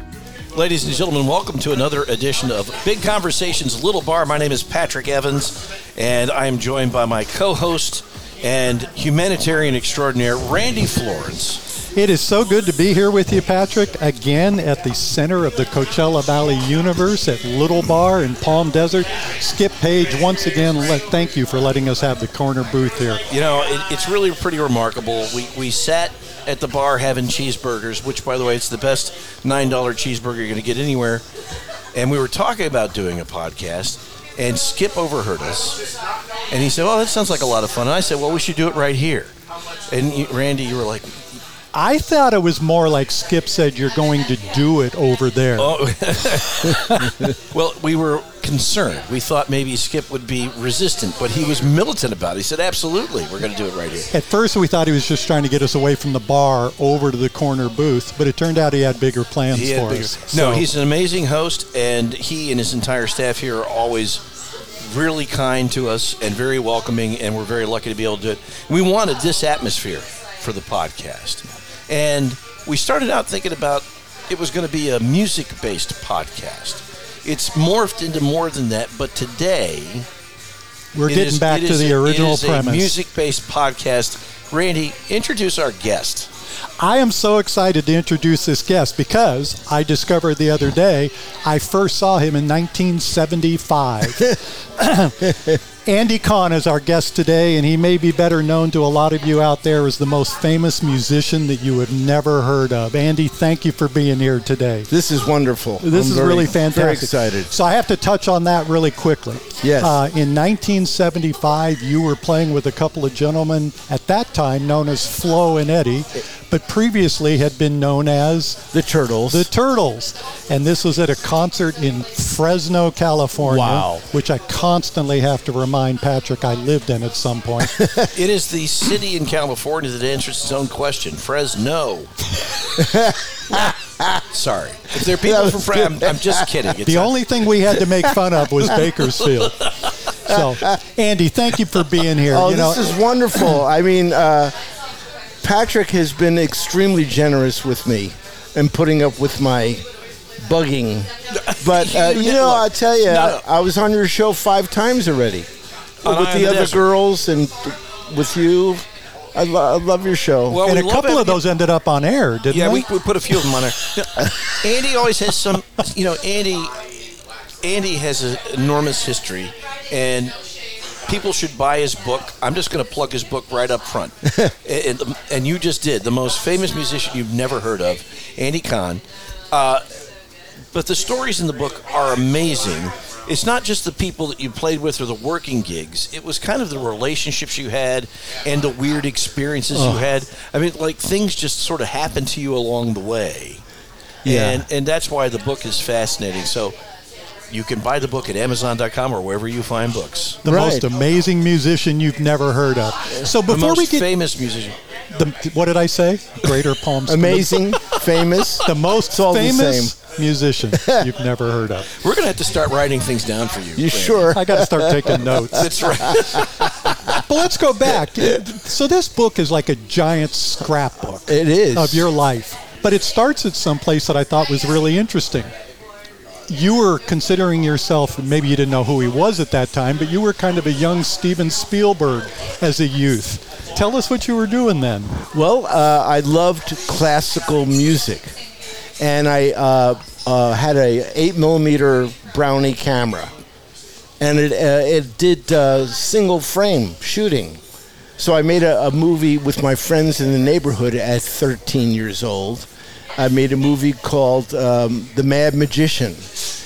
Ladies and gentlemen, welcome to another edition of Big Conversations Little Bar. My name is Patrick Evans, and I am joined by my co host and humanitarian extraordinaire, Randy Florence. It is so good to be here with you, Patrick, again at the center of the Coachella Valley universe at Little Bar in Palm Desert. Skip Page, once again, let, thank you for letting us have the corner booth here. You know, it, it's really pretty remarkable. We, we sat at the bar having cheeseburgers, which, by the way, it's the best $9 cheeseburger you're going to get anywhere. And we were talking about doing a podcast. And Skip overheard us, and he said, "Well, that sounds like a lot of fun." And I said, "Well, we should do it right here." And you, Randy, you were like, I thought it was more like Skip said, you're going to do it over there. Oh. Well, we were concerned. We thought maybe Skip would be resistant, but he was militant about it. He said, "Absolutely, we're going to do it right here." At first, we thought he was just trying to get us away from the bar over to the corner booth, but it turned out he had bigger plans He had for bigger- us. No, So- he's an amazing host, and he and his entire staff here are always really kind to us and very welcoming, and we're very lucky to be able to do it. We wanted this atmosphere for the podcast, and we started out thinking about it was going to be a music-based podcast. It's morphed into more than that, but today we're It getting is- back it to is the a- original it is premise. A music-based podcast. Randy, introduce our guest. I am so excited to introduce this guest because I discovered the other day I first saw him in 1975. Andy Kahn is our guest today, and he may be better known to a lot of you out there as the most famous musician that you have never heard of. Andy, thank you for being here today. This is wonderful. This I'm is very- really fantastic. Very excited. So I have to touch on that really quickly. Yes. Uh, in 1975, you were playing with a couple of gentlemen at that time known as Flo and Eddie, but previously had been known as The Turtles. the Turtles. And this was at a concert in Fresno, California, Wow. which I constantly have to remind Patrick I lived in at some point. It is the city in California that answers its own question. Fresno. Sorry. If there are people That from was Fresno, I'm, I'm just kidding. It's The not- only thing we had to make fun of was Bakersfield. So, Andy, thank you for being here. oh, you know, this is wonderful. I mean, uh, Patrick has been extremely generous with me and putting up with my bugging. But uh, you know, I tell you, No, no. I, I was on your show five times already On Eye with of the the other Desert. girls and with you. I, lo- I love your show. Well, and we a love couple of having- those ended up on air, didn't Yeah, they? we, we put a few of them on there. No, Andy always has some, you know, Andy Andy has an enormous history, and people should buy his book. I'm just going to plug his book right up front. and, and- and you just did. The most famous musician you've never heard of, Andy Kahn. But the stories in the book are amazing. It's not just the people that you played with or the working gigs. It was kind of the relationships you had and the weird experiences you had. I mean, like things just sort of happened to you along the way. Yeah. And and that's why the book is fascinating. So you can buy the book at amazon.com or wherever you find books. the Right. most amazing musician you've never heard of. So The before most we get, famous musician. the, what did I say? Greater Palm. Springs. Amazing, famous. The most It's all the famous musician you've never heard of. We're going to have to start writing things down for you. Randy. You sure? I got to start taking notes. That's right. But let's go back. So this book is like a giant scrapbook. It is. of your life. But it starts at some place that I thought was really interesting. You were considering yourself, maybe you didn't know who he was at that time, but you were kind of a young Steven Spielberg as a youth. Tell us what you were doing then. Well, uh, I loved classical music, and I uh, uh, had a eight millimeter Brownie camera, and it uh, it did uh, single frame shooting. So I made a, a movie with my friends in the neighborhood at 13 years old. I made a movie called um, The Mad Magician,